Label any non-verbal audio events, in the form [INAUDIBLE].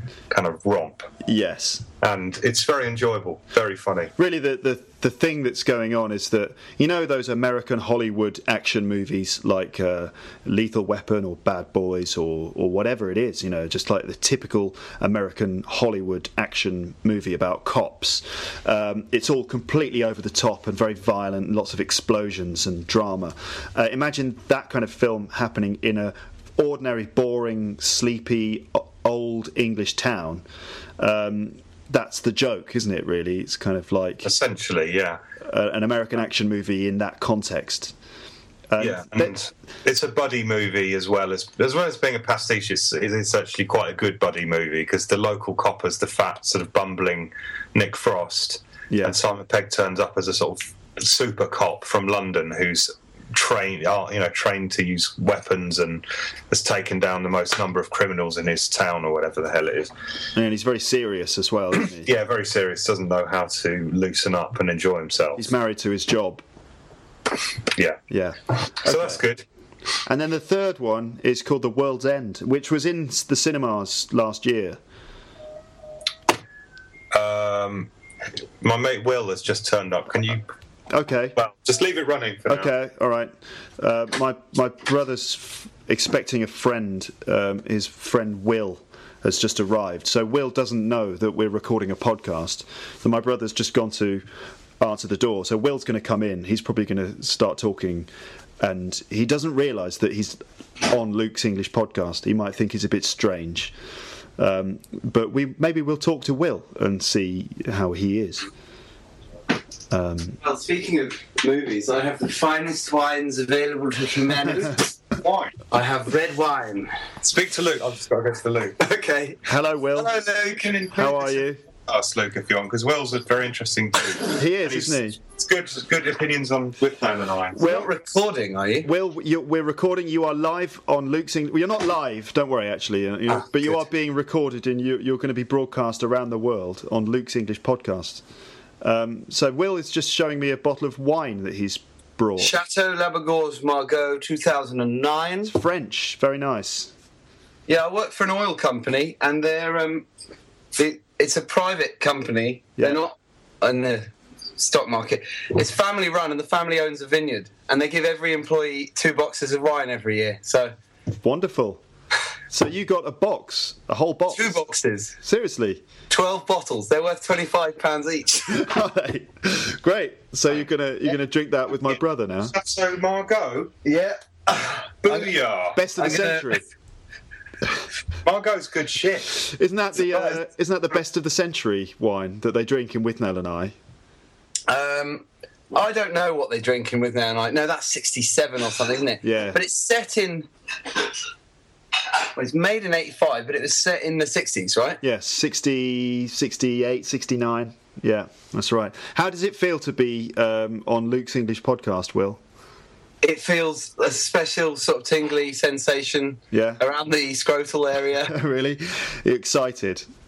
kind of romp, Yes. and it's very enjoyable, very funny. Really, the, the, the thing that's going on is that, you know, those American Hollywood action movies like uh, Lethal Weapon or Bad Boys or, or whatever it is, you know, just like the typical American Hollywood action movie about cops. Um, it's all completely over the top and very violent, lots of explosions and drama. Uh, imagine that kind of film happening in a ordinary, boring, sleepy, o- old English town. Um, that's the joke, isn't it? Really, it's kind of like Essentially, yeah, a, an American action movie in that context. yeah. that- And it's a buddy movie as well as as well as being a pastiche. It's, it's actually quite a good buddy movie because the local coppers, the fat sort of bumbling Nick Frost, Yeah. and Simon Pegg turns up as a sort of super cop from London who's trained, uh, you know, trained to use weapons and has taken down the most number of criminals in his town or whatever the hell it is. And he's very serious as well. Isn't he? [COUGHS] Yeah, very serious. Doesn't know how to loosen up and enjoy himself. He's married to his job. yeah. Yeah. So that's good. And then the third one is called The World's End, which was in s- the cinemas last year. My mate Will has just turned up. Can you? Okay. Well, just leave it running for now. Okay, all right. Uh, my my brother's f- expecting a friend. Um, his friend Will has just arrived, so Will doesn't know that we're recording a podcast. So my brother's just gone to answer the door. So Will's going to come in. He's probably going to start talking, and he doesn't realise that he's on Luke's English podcast. He might think he's a bit strange. Um, but we maybe we'll talk to Will and see how he is. Well, speaking of movies, I have the finest wines available to humanity. Why? I have red wine. Speak to Luke. I've just got to go to the Luke. Okay. Hello, Will. Hello, Luke. Can include How are this- you? Ask Luke if you want, because Will's a very interesting [LAUGHS] dude. He is, isn't he? It's good, good opinions on Whitman and I. Will, Recording, are you? Will, you, we're recording. You are live on Luke's. Eng- well, you're not live. Don't worry, actually. uh, you know, Ah, but you good. are being recorded, and you, you're going to be broadcast around the world on Luke's English podcast. Um, so Will is just showing me a bottle of wine that he's brought. Chateau Labagorge Margaux 2009. French, very nice. Yeah, I work for an oil company, and they're um, it, it's a private company. Yeah. They're not on the stock market. It's family run, and the family owns a vineyard, and they give every employee two boxes of wine every year. So Wonderful. So you got a box, a whole box. two boxes, Seriously. [LAUGHS] twelve bottles. They're worth twenty-five pounds each. Alright. Great. So you're gonna you're gonna drink that with my brother now. So, Margot, yeah. booyah! Best of the I'm gonna- century. Margot's good shit. Isn't that the uh, Surprised. isn't that the best of the century wine that they drink in Withnell and I? Um, I don't know what they're drinking with now. Like, no, that's sixty-seven or something, isn't it? Yeah. But it's set in. Well, it's made in eighty-five, but it was set in the sixties, right? Yeah, 60, 68, 69. Yeah, that's right. How does it feel to be um, on Luke's English podcast, Will? [LAUGHS] It feels a special sort of tingly sensation. Yeah. Around the [LAUGHS] scrotal area. really? Are you excited?